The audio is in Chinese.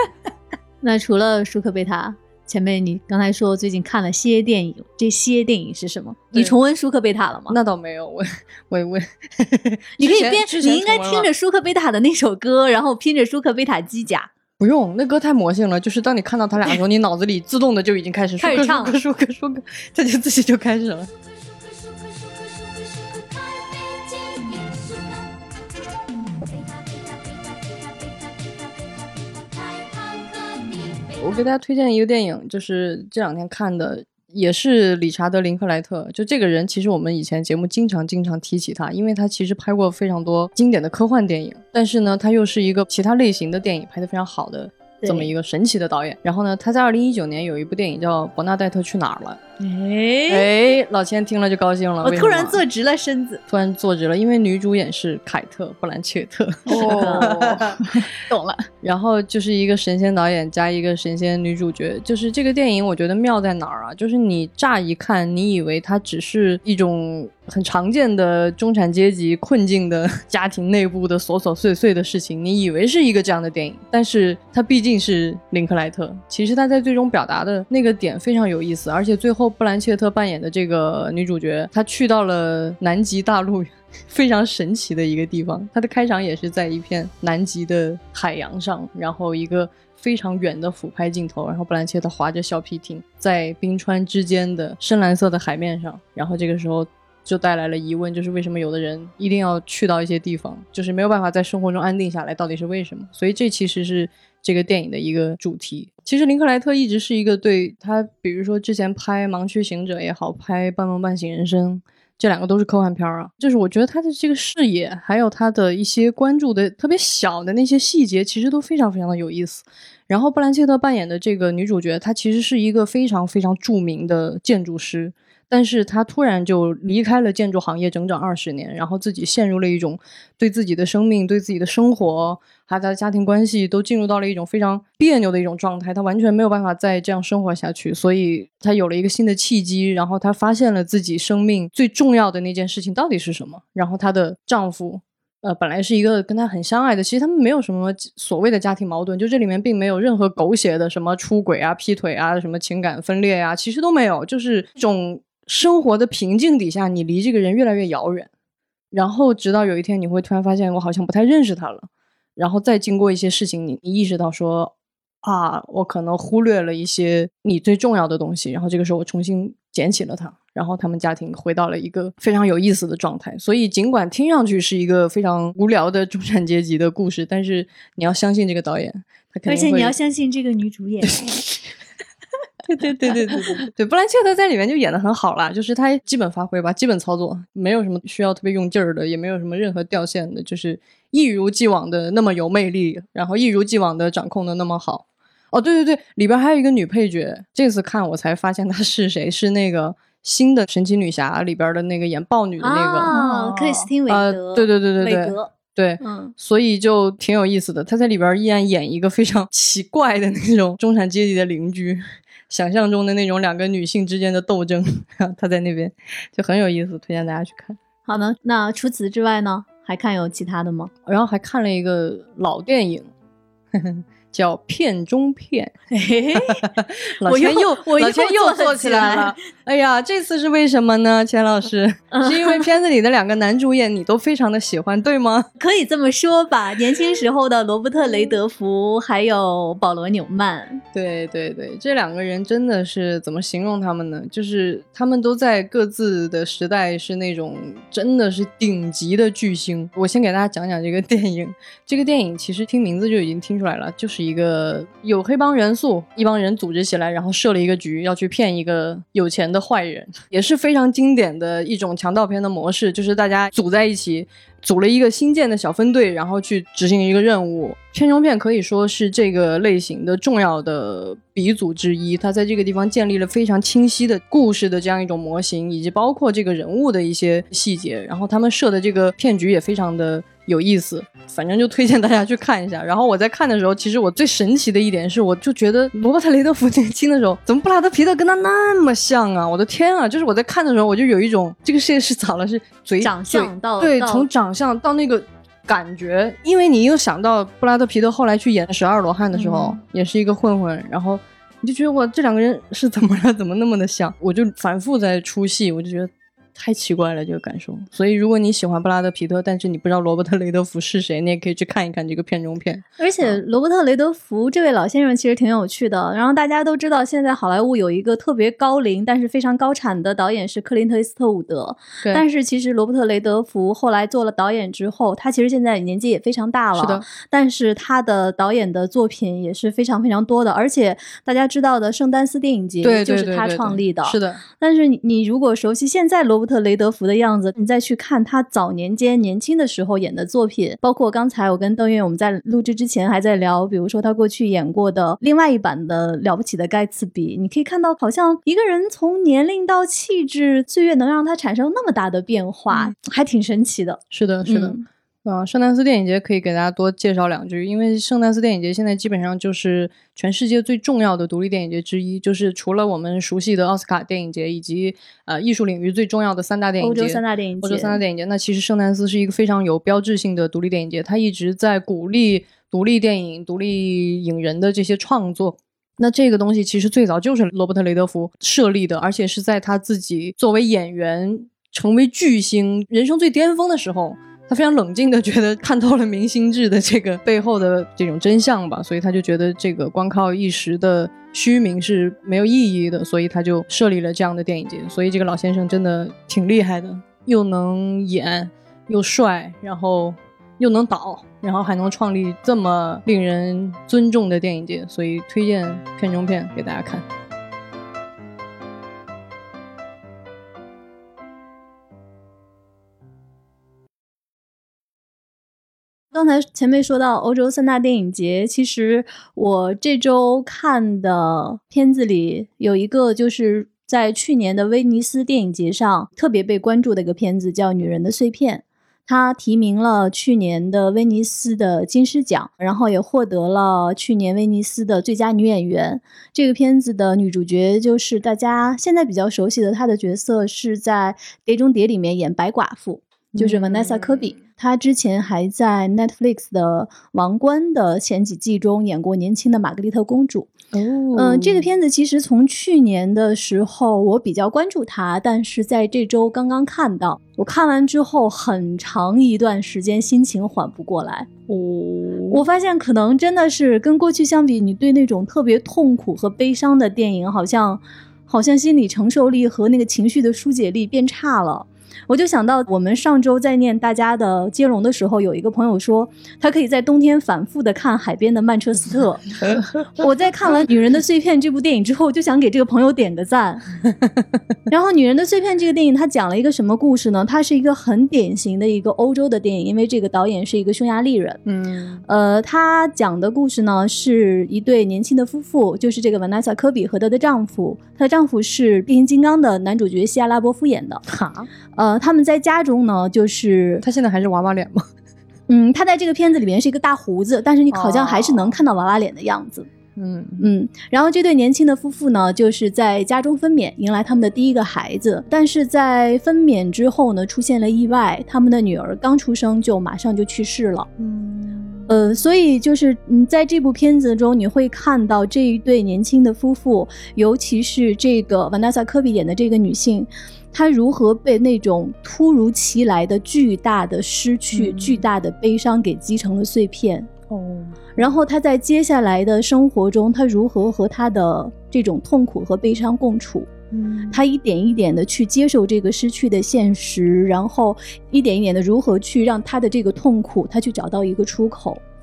那除了舒克贝塔，前辈你刚才说最近看了些电影，这些电影是什么？你重温舒克贝塔了吗？那倒没有，我我我，你可以编，你应该听着舒克贝塔的那首歌，然后拼着舒克贝塔机甲。不用，那歌太魔性了，就是当你看到他俩的时候，你脑子里自动的就已经开始开始唱，舒克舒克，他就自己就开始了。我给大家推荐一个电影，就是这两天看的，也是理查德·林克莱特。就这个人，其实我们以前节目经常经常提起他，因为他其实拍过非常多经典的科幻电影，但是呢，他又是一个其他类型的电影拍得非常好的这么一个神奇的导演。然后呢，他在二零一九年有一部电影叫《伯纳黛特去哪儿了》。哎哎，老千听了就高兴了。我突然坐直了身子，突然坐直了，因为女主演是凯特·布兰切特。哦，懂了。然后就是一个神仙导演加一个神仙女主角，就是这个电影，我觉得妙在哪儿啊？就是你乍一看，你以为它只是一种很常见的中产阶级困境的家庭内部的琐琐碎碎的事情，你以为是一个这样的电影，但是它毕竟是林克莱特。其实他在最终表达的那个点非常有意思，而且最后。布兰切特扮演的这个女主角，她去到了南极大陆，非常神奇的一个地方。她的开场也是在一片南极的海洋上，然后一个非常远的俯拍镜头，然后布兰切特划着小皮艇在冰川之间的深蓝色的海面上，然后这个时候就带来了疑问，就是为什么有的人一定要去到一些地方，就是没有办法在生活中安定下来，到底是为什么？所以这其实是。这个电影的一个主题，其实林克莱特一直是一个对他，比如说之前拍《盲区行者》也好，拍《半梦半醒人生》，这两个都是科幻片啊。就是我觉得他的这个视野，还有他的一些关注的特别小的那些细节，其实都非常非常的有意思。然后布兰切特扮演的这个女主角，她其实是一个非常非常著名的建筑师。但是他突然就离开了建筑行业整整二十年，然后自己陷入了一种对自己的生命、对自己的生活，还有他的家庭关系都进入到了一种非常别扭的一种状态。他完全没有办法再这样生活下去，所以他有了一个新的契机，然后他发现了自己生命最重要的那件事情到底是什么。然后她的丈夫，呃，本来是一个跟她很相爱的，其实他们没有什么所谓的家庭矛盾，就这里面并没有任何狗血的什么出轨啊、劈腿啊、什么情感分裂呀，其实都没有，就是一种。生活的平静底下，你离这个人越来越遥远，然后直到有一天，你会突然发现，我好像不太认识他了。然后再经过一些事情，你你意识到说，啊，我可能忽略了一些你最重要的东西。然后这个时候，我重新捡起了他，然后他们家庭回到了一个非常有意思的状态。所以，尽管听上去是一个非常无聊的中产阶级的故事，但是你要相信这个导演，而且你要相信这个女主演。对对对对对对对，布兰切特在里面就演的很好啦，就是他基本发挥吧，基本操作，没有什么需要特别用劲儿的，也没有什么任何掉线的，就是一如既往的那么有魅力，然后一如既往的掌控的那么好。哦，对对对，里边还有一个女配角，这次看我才发现她是谁，是那个新的神奇女侠里边的那个演豹女的那个克里斯汀韦德，对对对对对，对，嗯，所以就挺有意思的。她在里边依然演一个非常奇怪的那种中产阶级的邻居。想象中的那种两个女性之间的斗争，他在那边就很有意思，推荐大家去看。好的，那除此之外呢，还看有其他的吗？然后还看了一个老电影。叫片中片，老钱又老钱又做起来了。哎呀，这次是为什么呢？钱老师，是因为片子里的两个男主演你都非常的喜欢，对吗？可以这么说吧。年轻时候的罗伯特雷德福还有保罗纽曼，对对对，这两个人真的是怎么形容他们呢？就是他们都在各自的时代是那种真的是顶级的巨星。我先给大家讲讲这个电影。这个电影其实听名字就已经听出来了，就是。一个有黑帮元素，一帮人组织起来，然后设了一个局，要去骗一个有钱的坏人，也是非常经典的一种强盗片的模式，就是大家组在一起。组了一个新建的小分队，然后去执行一个任务。片中片可以说是这个类型的重要的鼻祖之一。他在这个地方建立了非常清晰的故事的这样一种模型，以及包括这个人物的一些细节。然后他们设的这个骗局也非常的有意思。反正就推荐大家去看一下。然后我在看的时候，其实我最神奇的一点是，我就觉得罗伯特雷德福年轻的时候，怎么布拉德皮特跟他那么像啊？我的天啊！就是我在看的时候，我就有一种这个世界是咋了？是嘴长相到对从长。长相到那个感觉，因为你又想到布拉德皮特后来去演《十二罗汉》的时候，也是一个混混，然后你就觉得哇这两个人是怎么了？怎么那么的像？我就反复在出戏，我就觉得。太奇怪了这个感受，所以如果你喜欢布拉德皮特，但是你不知道罗伯特雷德福是谁，你也可以去看一看这个片中片。而且罗伯特雷德福这位老先生其实挺有趣的。然后大家都知道，现在好莱坞有一个特别高龄但是非常高产的导演是克林特·伊斯特伍德。但是其实罗伯特雷德福后来做了导演之后，他其实现在年纪也非常大了。是的。但是他的导演的作品也是非常非常多的。而且大家知道的圣丹斯电影节就是他创立的。是的。但是你如果熟悉现在罗伯特·雷德福的样子，你再去看他早年间年轻的时候演的作品，包括刚才我跟邓越我们在录制之前还在聊，比如说他过去演过的另外一版的《了不起的盖茨比》，你可以看到，好像一个人从年龄到气质，岁月能让他产生那么大的变化，还挺神奇的。是的，是的。啊，圣丹斯电影节可以给大家多介绍两句，因为圣丹斯电影节现在基本上就是全世界最重要的独立电影节之一，就是除了我们熟悉的奥斯卡电影节以及呃艺术领域最重要的三大电影节，欧洲三大电影节，欧洲三大电影节。那其实圣丹斯是一个非常有标志性的独立电影节，它一直在鼓励独立电影、独立影人的这些创作。那这个东西其实最早就是罗伯特·雷德福设立的，而且是在他自己作为演员成为巨星、人生最巅峰的时候。他非常冷静的觉得看透了明星制的这个背后的这种真相吧，所以他就觉得这个光靠一时的虚名是没有意义的，所以他就设立了这样的电影节。所以这个老先生真的挺厉害的，又能演，又帅，然后又能导，然后还能创立这么令人尊重的电影节，所以推荐片中片给大家看。刚才前辈说到欧洲三大电影节，其实我这周看的片子里有一个，就是在去年的威尼斯电影节上特别被关注的一个片子，叫《女人的碎片》。它提名了去年的威尼斯的金狮奖，然后也获得了去年威尼斯的最佳女演员。这个片子的女主角就是大家现在比较熟悉的，她的角色是在《碟中谍》里面演白寡妇，就是 Vanessa 科比。他之前还在 Netflix 的《王冠》的前几季中演过年轻的玛格丽特公主。哦，嗯，这个片子其实从去年的时候我比较关注他，但是在这周刚刚看到。我看完之后，很长一段时间心情缓不过来。哦，我发现可能真的是跟过去相比，你对那种特别痛苦和悲伤的电影，好像好像心理承受力和那个情绪的疏解力变差了。我就想到，我们上周在念大家的接龙的时候，有一个朋友说，他可以在冬天反复的看海边的曼彻斯特。我在看完《女人的碎片》这部电影之后，就想给这个朋友点个赞。然后，《女人的碎片》这个电影，它讲了一个什么故事呢？它是一个很典型的一个欧洲的电影，因为这个导演是一个匈牙利人。嗯，呃，他讲的故事呢，是一对年轻的夫妇，就是这个 Vanessa 科比和她的丈夫，她的丈夫是变形金刚的男主角西亚拉伯夫演的。哈，呃。他们在家中呢，就是他现在还是娃娃脸吗？嗯，他在这个片子里面是一个大胡子，但是你好像还是能看到娃娃脸的样子。嗯嗯。然后这对年轻的夫妇呢，就是在家中分娩，迎来他们的第一个孩子。但是在分娩之后呢，出现了意外，他们的女儿刚出生就马上就去世了。嗯呃，所以就是嗯，在这部片子中，你会看到这一对年轻的夫妇，尤其是这个 Vanessa 科比演的这个女性。他如何被那种突如其来的巨大的失去、巨大的悲伤给击成了碎片？哦，然后他在接下来的生活中，他如何和他的这种痛苦和悲伤共处？嗯，他一点一点的去接受这个失去的现实，然后一点一点的如何去让他的这个痛苦，他去找到一个出口。